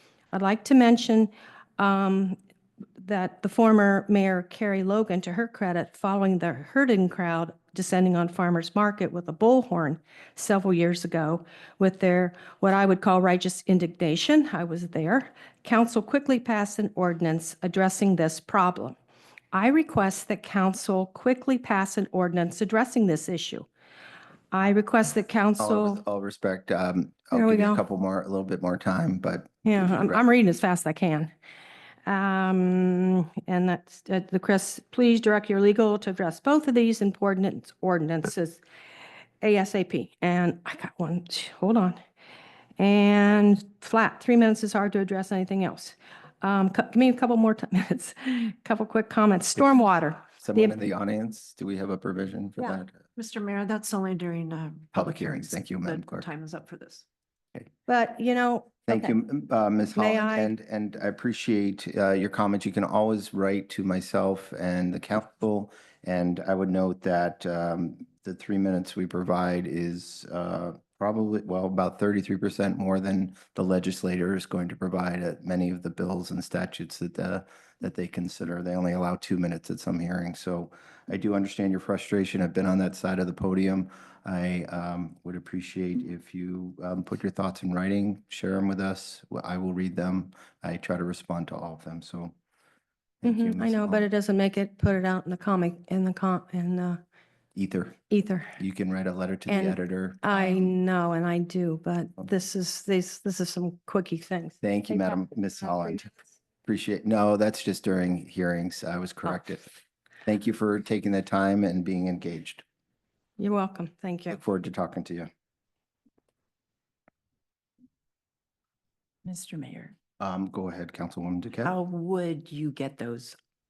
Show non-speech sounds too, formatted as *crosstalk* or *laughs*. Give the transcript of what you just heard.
I'd like to mention um, that the former mayor Carrie Logan, to her credit, following the herding crowd descending on farmers market with a bullhorn several years ago with their, what I would call righteous indignation, I was there, council quickly passed an ordinance addressing this problem. I request that council quickly pass an ordinance addressing this issue. I request that All council. with all respect, um, I'll There we give you go. a couple more, a little bit more time, but Yeah, I'm, Right. I'm reading as fast as I can. Um, and that's, uh, the Chris, please direct your legal to address both of these important ordinances ASAP. And I got one, t- hold on. And flat, three minutes is hard to address anything else. Um, cou- give me a couple more ti- *laughs* minutes, couple quick comments. Stormwater. someone in the audience, do we have a provision for Yeah. that? Mr. Mayor, that's only during, uh. Public hearings. Thank you, Madam The Clerk. Time is up for this. But, you know. Thank okay. you, m- uh, Ms. May Holland, I- and, and I appreciate, uh, your comments. You can always write to myself and the council. And I would note that, um, the three minutes we provide is, uh, probably, well, about thirty-three percent more than the legislator is going to provide at many of the bills and statutes that, uh, that they consider. They only allow two minutes at some hearings. So I do understand your frustration. I've been on that side of the podium. I um, would appreciate if you um, put your thoughts in writing, share them with us. Well, I will read them. I try to respond to all of them, so. thank you, Mhm, I Ms. know, but Holland. it doesn't make it, put it out in the comic, in the com, in the Ether, ether. you can write a letter to the And editor. I know, and I do, but Oh. this is, this, this is some quickie things. Thank you, Take that Madam, Ms. Uh, Holland. Appreciate, no, that's just during hearings. I Oh. was corrected. Thank you for taking the time and being engaged. You're welcome. Thank you. Look forward to talking to you. Mr. Mayor, Um, Go ahead, Councilwoman Duquette. how would you get those